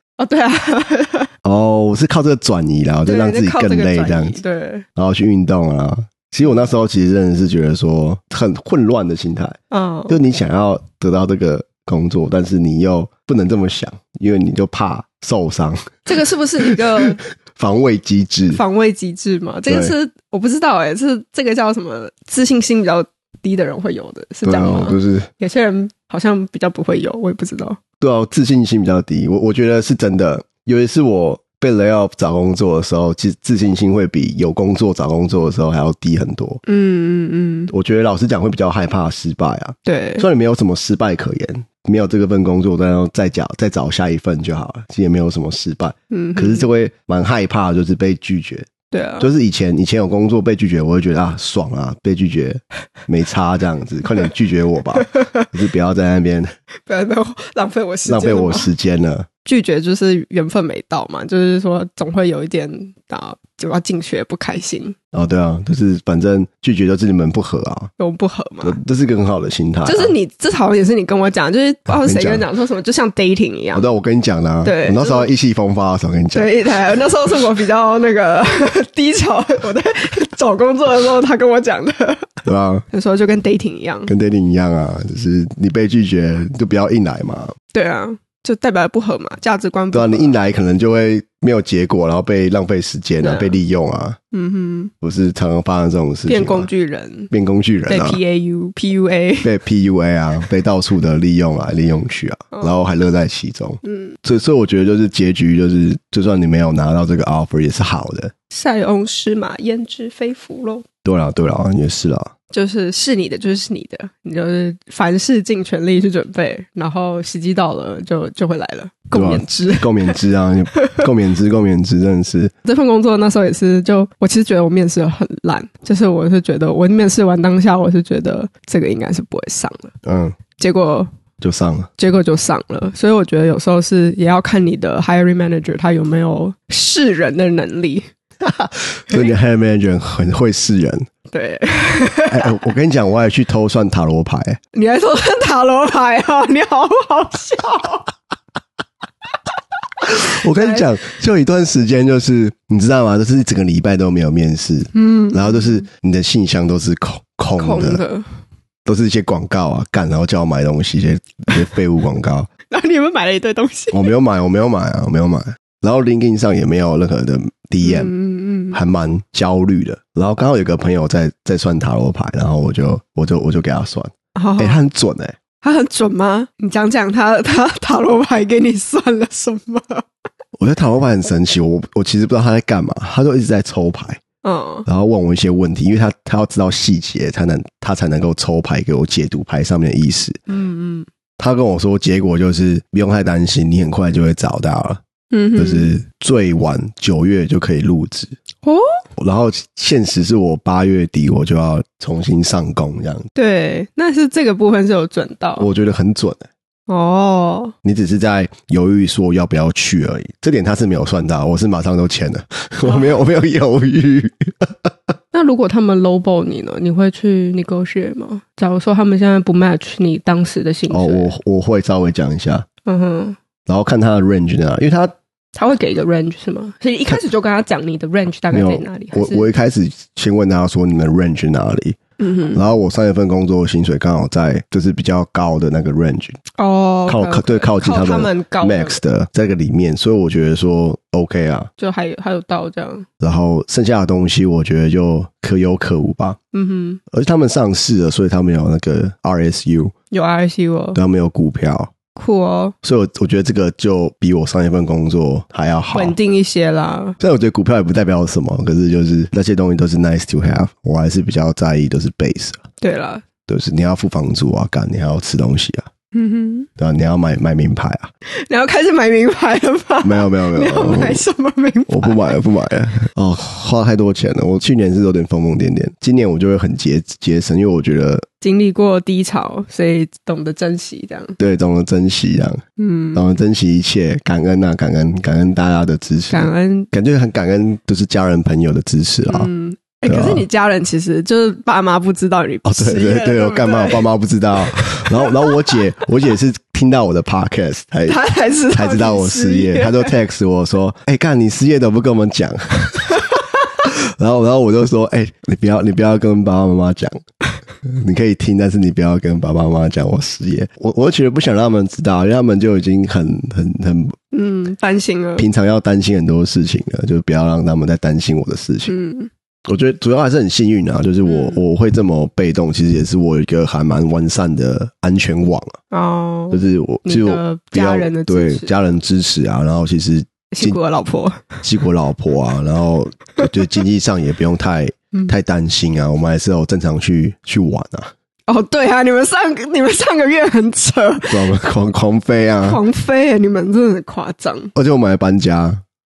哦， 对啊，哦，我是靠这个转移啦，我就对，让自己靠更这个累转这样移子，对，然后去运动啊。其实我那时候其实真的是觉得说很混乱的心态，嗯，就你想要得到这个工作，但是你又不能这么想，因为你就怕受伤，这个是不是一个防卫机制。 防卫机制嘛？这个 对是我不知道、欸，哎，是这个叫什么？自信心比较低的人会有的，是对这样啊，吗我？就是有些人好像比较不会有，我也不知道。对啊，我自信心比较低。我我觉得是真的。有一次我被 lay off 找工作的时候，其实自信心会比有工作找工作的时候还要低很多。嗯嗯嗯，我觉得老实讲，会比较害怕失败啊。对虽然没有什么失败可言，没有这个份工作，但要再找再找下一份就好了，其实也没有什么失败。嗯，可是就会蛮害怕，就是被拒绝。对啊，就是以前以前有工作被拒绝，我会觉得啊爽啊，被拒绝没差这样子，快点拒绝我吧，就是不要在那边不要不要浪费我时间浪了嘛，费我时间了。拒绝就是缘分没到嘛，就是说总会有一点啊，就要进去也不开心，哦，对啊，就是反正拒绝就是你们不合啊，有不合嘛这。这是一个很好的心态啊、啊就是你，这好像也是你跟我讲，就是不知道我跟你谁讲跟你讲说什么，就像 dating 一好样。的，我跟你讲啦，对我那时候意气风发的时候跟你讲，对，台那时候是我比较那个 低潮，我在找工作的时候，他跟我讲的，对吧？那时候就跟 dating 一样。跟 dating 一样啊，就是你被拒绝就不要硬来嘛，对啊，就代表不合嘛，价值观不对合。啊，你硬来可能就会没有结果，然后被浪费时间啊，对啊被利用啊，嗯不是常常发生这种事哼，情、啊，变工具人，变工具人被啊， PAU、PUA。被 PUA 啊，被到处的利用来利用去啊，然后还乐在其中。嗯，所以，所以我觉得就是结局就是，就算你没有拿到这个 offer 也是好的。塞翁失马，焉知非福喽。对啦，对啦，也是啦。就是是你的就是你的，你就是凡事尽全力去准备，然后时机到了就就会来了，啊共勉之。共勉之 啊，你共勉之，共勉之，真的是这份工作那时候也是就，我其实觉得我面试得很烂，就是我是觉得我面试完当下，我是觉得这个应该是不会上了，嗯，结果就上了。结果就上了。所以我觉得有时候是也要看你的 hiring manager 他有没有识人的能力。所以 你的 head manager 很会识人。对， 哎、哎我跟你讲，我也去偷算塔罗牌、你还说塔罗牌啊？你好好笑啊！我跟你讲，就有一段时间，就是你知道吗？就是整个礼拜都没有面试，嗯，然后就是你的信箱都是空空的，空的。都是一些广告啊，干，然后叫我买东西，一些一些废物广告。 然后你们买了一堆东西。我没有买，我没有买啊，我没有买。然后 LinkedIn 上也没有任何的 DM，、嗯嗯嗯，还蛮焦虑的。然后刚好有个朋友在在算塔罗牌，然后我就我就我就给他算，好哎、他很准哎、他很准吗？你讲讲他他塔罗牌给你算了什 么？我觉得塔罗牌很神奇，我我其实不知道他在干嘛，他就一直在抽牌，嗯然后问我一些问题，因为他他要知道细节，才能他才能够抽牌给我解读牌上面的意思。嗯嗯他跟我说，结果就是不用太担心，你很快就会找到了。嗯哼，就是最晚九月就可以入职，哦，然后现实是我八月底我就要重新上工，这样对，那是这个部分是有准到我觉得很准、欸。哦。你只是在犹豫说要不要去而已，这点他是没有算到，我是马上都签了，哦我没有我没有犹 豫。那如果他们 lowball 你呢？你会去 negotiate 吗？假如说他们现在不 match 你当时的薪水，哦，我我会稍微讲一下，嗯哼，然后看他的 range 在哪，因为他他会给一个 range 是吗？所以一开始就跟他讲你的 range 大没概有在哪里？还我是我一开始先问他说你们 range 哪里，嗯哼然后我上一份工作的薪水刚好在就是比较高的那个 range，哦靠 OK，OK 靠对靠近他靠们他们高的 max 的这个里面，所以我觉得说 OK 啊。就还有还有到这样，然后剩下的东西，我觉得就可有可无吧。嗯哼。而且他们上市了，所以他们有那个 RSU，有 RSU 哦，他们有股票，酷哦，所以我我觉得这个就比我上一份工作还要好。稳定一些啦。虽然我觉得股票也不代表什么，可是就是那些东西都是 nice to have，我还是比较在意都是 base，啊对啦，就是你要付房租啊，干你还要吃东西啊，嗯对吧、你要买买名牌啊，哼，你要开始买名牌了吗？没有没有 没你有，要我买什么名牌？我不买了，不买了。哦，花太多钱了。我去年是有点疯疯癫癫，今年我就会很节节省，因为我觉得经历过低潮，所以懂得珍惜这样。对懂得珍惜这样，嗯，懂得珍惜一切，感恩啊，感恩，感恩大家的支持，感恩。感觉很感恩，就是家人朋友的支持啊。嗯，哎，对啊可是你家人其实就是爸妈不知道你哦，对失对业了对，我干嘛？我嗯对爸妈不知道。然后，然后我姐，我姐是听到我的 podcast 才他才知道才知道我失你业，她就 text 我说：“哎、干你失业都不跟我们讲。”然后，然后我就说：“哎、你不要，你不要跟爸爸妈妈讲，你可以听，但是你不要跟爸爸妈妈讲我失业。我我觉得不想让他们知道，因为他们就已经很很很嗯，担心了。平常要担心很多事情了，就不要让他们再担心我的事情。嗯我觉得主要还是很幸运啊，就是我、我会这么被动，其实也是我有一个还蛮完善的安全网啊，哦就，是我你其实我的比较家人的对支持，家人支持啊，然后其实辛苦了老婆。结果老婆 啊，然后对对经济上也不用太嗯太担心啊，我们还是有正常去去玩 啊，哦，对啊，你们上你们上个月很扯，不然我们狂狂飞啊，狂飞，你们真的很夸张。而且我们还搬家，